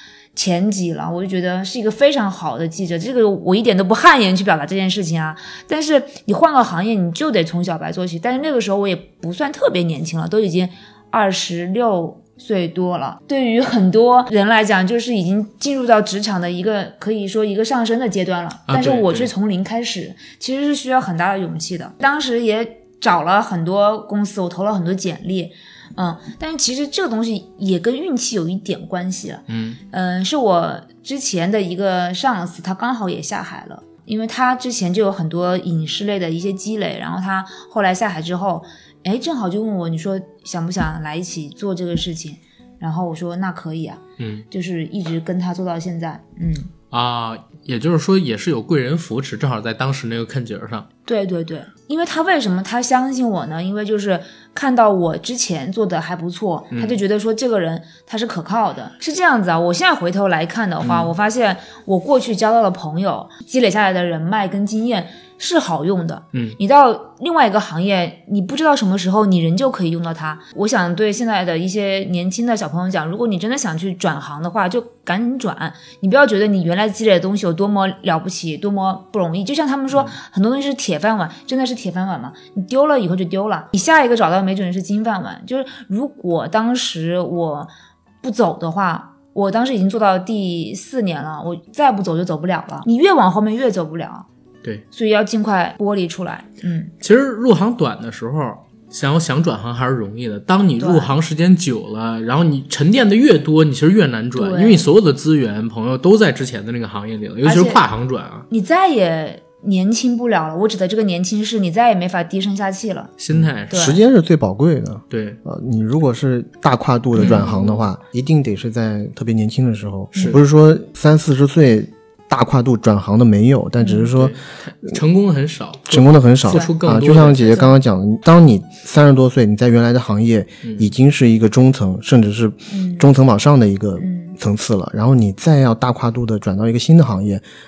前几了，我就觉得是一个非常好的记者。这个我一点都不汗颜去表达这件事情啊。但是你换个行业，你就得从小白做起。但是那个时候我也不算特别年轻了，都已经二十六。岁多了，对于很多人来讲，就是已经进入到职场的一个可以说一个上升的阶段了。但是啊对我对却从零开始，其实是需要很大的勇气的。当时也找了很多公司，我投了很多简历，嗯，但是其实这个东西也跟运气有一点关系了。嗯嗯，是我之前的一个上司，他刚好也下海了，因为他之前就有很多影视类的一些积累，然后他后来下海之后，哎，正好就问我，你说想不想来一起做这个事情？然后我说那可以啊，嗯就是一直跟他做到现在，嗯，啊，也就是说也是有贵人扶持，正好在当时那个坎节儿上。对对对，因为他为什么他相信我呢？因为就是看到我之前做的还不错，他就觉得说这个人他是可靠的，是这样子啊。我现在回头来看的话，我发现我过去交到的朋友，积累下来的人脉跟经验是好用的。嗯，你到另外一个行业，你不知道什么时候你仍旧可以用到它。我想对现在的一些年轻的小朋友讲，如果你真的想去转行的话，就赶紧转，你不要觉得你原来积累的东西有多么了不起，多么不容易。就像他们说，很多东西是铁饭碗，真的是铁饭碗吗？你丢了以后就丢了，你下一个找到没准是金饭碗。就是如果当时我不走的话，我当时已经做到第四年了，我再不走就走不了了。你越往后面越走不了，对，所以要尽快剥离出来。嗯，其实入行短的时候，想要想转行还是容易的。当你入对行时间久了，然后你沉淀的越多，你其实越难转，对因为你所有的资源、朋友都在之前的那个行业里了，尤其是而且跨行转啊，你再也年轻不了了。我指的这个年轻是你再也没法低声下气了。心态是对时间是最宝贵的。对，呃，你如果是大跨度的转行的话，一定得是在特别年轻的时候，嗯是不是说三四十岁大跨度转行的没有，但只是说成功很少，成功的很少嗯付出更啊。多就的像姐姐刚刚讲的，当你三十多岁，你在原来的行业嗯已经是一个中层，甚至是嗯中层往上的一个嗯层次了，然后你再要大跨度的转到一个新的行业，